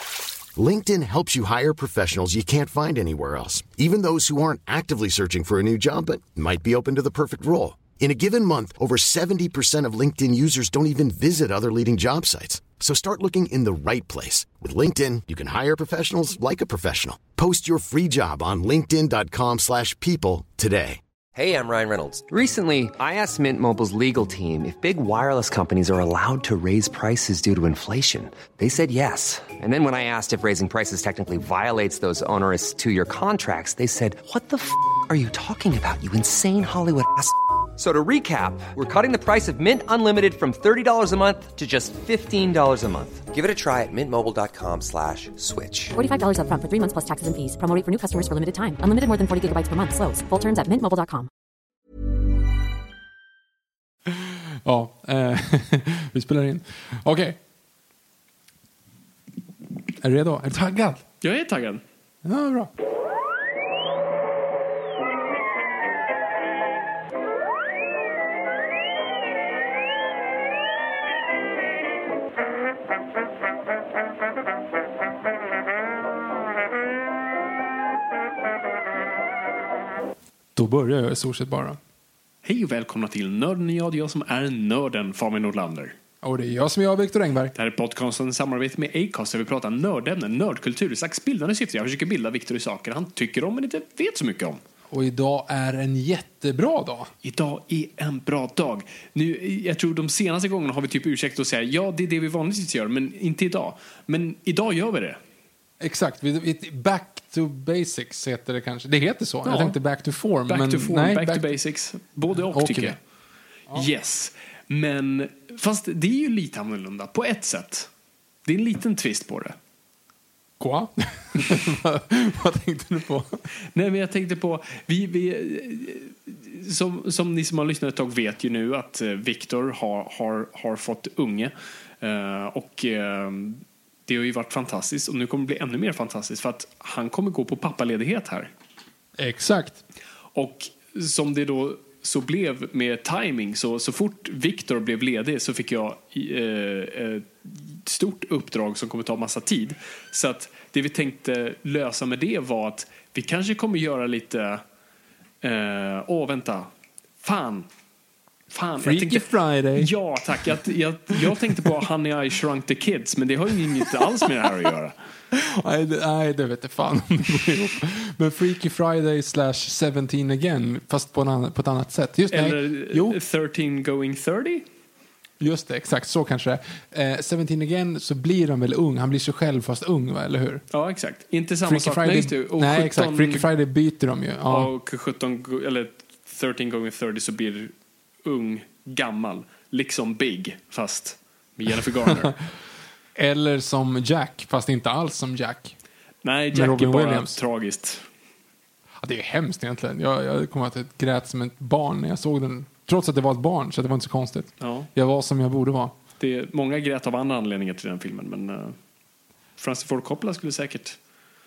LinkedIn helps you hire professionals you can't find anywhere else, even those who aren't actively searching for a new job but might be open to the perfect role. In a given month, over 70% of LinkedIn users don't even visit other leading job sites. So start looking in the right place. With LinkedIn, you can hire professionals like a professional. Post your free job on linkedin.com slash people today. Hey, I'm Ryan Reynolds. Recently, I asked Mint Mobile's legal team if big wireless companies are allowed to raise prices due to inflation. They said yes. And then when I asked if raising prices technically violates those onerous two-year contracts, they said, what the f*** are you talking about, you insane Hollywood ass?" So to recap, we're cutting the price of Mint Unlimited from $30 a month to just $15 a month. Give it a try at mintmobile.com slash switch. $45 upfront for three months plus taxes and fees. Promo rate for new customers for limited time. Unlimited more than 40 gigabytes per month. Slows. Full terms at mintmobile.com. Ja, eh, vi spelar in. Okej. Är du redo? Är du taggad? Jag är taggad. Ja, bra. Då börjar jag i stort sett bara. Hej och välkomna till Nörden jag, jag som är nörden Fabian Nordlander. Och det är jag som är jag, Viktor Engberg. Det här är podcasten i samarbete med Acast där vi pratar nördämnen, nördkultur, ett slags bildande syfte. Jag försöker bilda Viktor i saker han tycker om men inte vet så mycket om. Och idag är en jättebra dag. Idag är en bra dag. Nu, jag tror de senaste gångerna har vi typ ursäkt att säga ja, det är det vi vanligtvis gör, men inte idag. Men idag gör vi det. Exakt. Back to basics heter det kanske. Det heter så. Ja. Jag tänkte back to form. Back men to form, nej, back, to basics. Både och Okej. tycker jag. Yes. Men fast det är ju lite annorlunda på ett sätt. Det är en liten twist på det. Quoi? vad, tänkte du på? Nej, men jag tänkte på, vi, vi, som, som ni som har lyssnat ett tag vet ju nu att eh, Viktor har, har, har fått unge. Eh, och eh, det har ju varit fantastiskt och nu kommer det bli ännu mer fantastiskt för att han kommer gå på pappaledighet här. Exakt. Och som det då så blev med timing så, så fort Viktor blev ledig så fick jag eh, ett stort uppdrag som kommer ta massa tid. Så att det vi tänkte lösa med det var att vi kanske kommer göra lite... eh, Åh, vänta. Fan. Fan. Freaky Friday. Ja, tack. Jag, jag, jag tänkte på Honey I Shrunk the Kids, men det har ju inget alls med det här att göra. Nej, det, nej, det vet jag fan om det går ihop. Men Freaky Friday slash 17 again, fast på, en annan, på ett annat sätt. Just, nej, Eller jo, 13 going 30? just det, exakt så kanske det är. eh, 17 again så blir han väl ung, han blir sig själv fast ung, va? eller hur? Ja, exakt. Inte samma Freaky sak. Friday, Nej. Och nej 17 exakt, Freaky Friday byter de ju. Ja. Och 17, go- eller 13 gånger 30 så blir ung, gammal. Liksom Big, fast med Jennifer Garner. Eller som Jack, fast inte alls som Jack. Nej, Jack är bara Williams. tragiskt. Ja, det är hemskt egentligen. Jag, jag kommer att jag grät som ett barn när jag såg den. Trots att det var ett barn, så det var inte så konstigt. Ja. Jag var som jag borde vara. Det är, många grät av andra anledningar till den filmen, men uh, Francis Ford Coppola skulle säkert